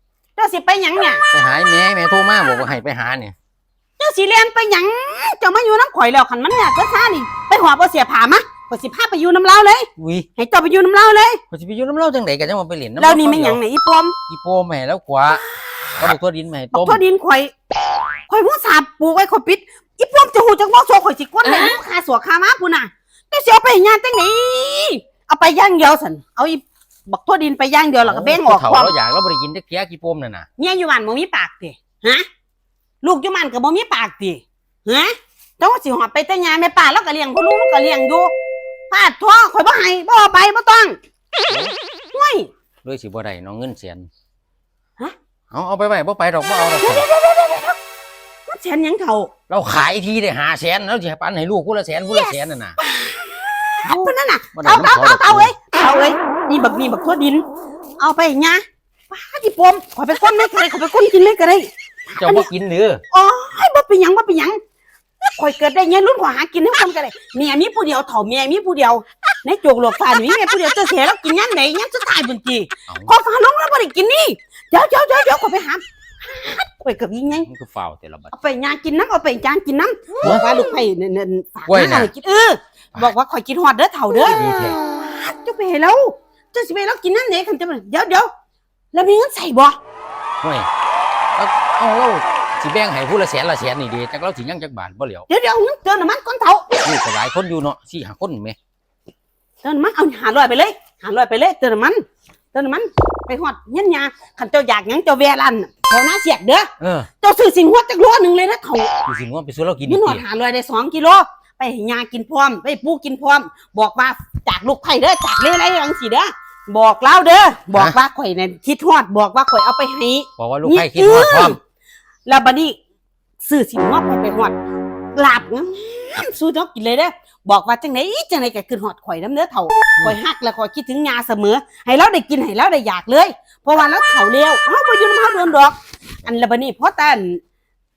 เจ้าสิไปหยังเนี่ยไปหาแม่แม่โทรมาบอกว่าให้ไปหาเนี่ยเจ้าสิเรียนไปหยังเจ้ามาอยู่น้ำข่อยแล้วคันมันเนี่ยก็ซ่านี่ไปหอบเอาเสียผามะข่อยสิพาไปอยู่น้ำเล่าเลยอุ้ยให้เจ้าไปอยู่น้ำเล่าเลยข่อยจะไปอยู่น้ำเล่าจังไดกันจังมาไปเล่นน้ำแล้วนี่ไม่หยังไหนอีปอมอีโปมแม่แล้วขวาก็บอกตัวดินแม่บอกต้มพ่อดินข่อยข่อยผู้สาบปลูกไว้ข่อยปิดอีปอมจะหูจักบ่โซข่อยสิกวนเลยคาสัวคามาพุ่นน่ะเจ้าสิเอาไปงานจังไหนเอาไปย่างเดียวสันเอาอี บักทั่วดินไปย่างเดียวแล้วก็เบ้งออกเขาความเราอยากเราบ่ได้กินจักเทียกี่โปมนั่นน่ะเมียอยู่บ้านบ่มีปากติฮะ ลูกอยู่บ้านก็บ่มีปากติฮะเจ้าสิหอบไปแต่ยาแม่ป่าแล้วก็เลี้ยงพ่อลูกแล้วก็เลี้ยงอยู่ฟาดท้อข่อยบ่ให้บ่เอาไปบ่ต้องห้วยด้วยสิบ่ได้น้องเงินเสียนฮะ เอาเอาไปไว้บ่ไปดอกบ่เอาดอกมันแสนหยังเฒ่าเราขายทีได้หาแสนแล้วสิให้ปันให้ลูกคนละแสนคนละแสนนั่นน่ะเอาปานนั้นน่ะบ่ได้เอาน้ำเอาเขาดเอาอกเอาเอ้ยเอาเอ้ย นี่บักนี่บักทั่วดิน เอาไปยาป้าที่ปมข่อยไปก้นไม่ก็ได้ข่อยไปก้นกินเลยก็ได้เจ้าบ่กินหรืออ๋อให้บ่เป็นหยังบ่เป็นหยังข่อยเกิดได้เงี้ยรุ่นข่อยหากินให้คนก็ได้เมียมีผู้เดียวเฒ่าเมียมีผู้เดียวในโจกโลกฟ้านี่มีเมียผู้เดียวเจ้าเสียแล้วกินยันไหนยันสุดท้ายบุญจีเอาขอฟ้าลงแล้วบ่ได้กินนี่เดี๋ยวเดี๋ยวเดี๋ยวเดี๋ยวข่อยไปหาข่อยเกับยิงไงมันคือฝ่าวแต่ละบัดเอาไปย่างกินน้ำเอาไปย่างกินน้ำบอกว่าลูกไผ่เนี่ยเนี่ยฝากกล้วยมาน่ะให้กินเออบอกว่าข่อยกินฮอดเด้อเฒ่าเด้อดีแท้เจ้าไปให้แล้วเจ้าสิไปให้แล้วกินนั่นเด้คันจะบ่เดี๋ยวเดี๋ยวแล้วมีเงินใส่บ่ห่วยเอาเอาเราสิแบ่งให้ผู้ละแสนละแสนนี่ดีจักเราสิยังจักบาทบ่เหลียวเดี๋ยวเดี๋ยวเอาเงินเติมน้ำมันก่อนเฒ่านี่ก็หลายคนอยู่เนาะสี่ห้าคนแม่เติมน้ำมันเอาหาร้อยไปเลยหาร้อยไปเลยเติมน้ำมันเติมน้ำมันไปฮอดเงี้ยยาคันเจ้าอยากหยังเจ้าแวรันน่ะแถวหน้าเสียกเด้อเออเจ้าซื้อสิงหัวจักโลหนึงเลยนะเฒ่าสิสิว่าไปซื้อเรากินมีอีกหนวดทีหาร้อยได้สองกิโลไปให้ยากินพร้อม ไปให้ปูกินพร้อม บอกว่าจากลูกไผ่เด้อจากเล่ไรยังสิเด้อ บอกเล่าเด้อบอกว่าข่อยเนี่ยคิดฮอดบอกว่าข่อยเอาไปให้บอกว่าลูกไผ่คิดฮอดพร้อมแล้วบัดนี้ซื้อสินว่าไปไปฮอดลาบงามๆสู้เจ้ากินเลยเด้อบอกว่าจังไหนจังไหนก็ขึ้นฮอดข่อยน้ำเนื้อเถ่าข่อยฮักแล้วข่อยคิดถึงยาเสมอ ให้เราได้กินให้เราได้อยากเลย เพราะว่าเราเถ่าเร็วเฮาบ่อยู่น้ำเฮาโดนดอก อันละบัดนี้พอตัน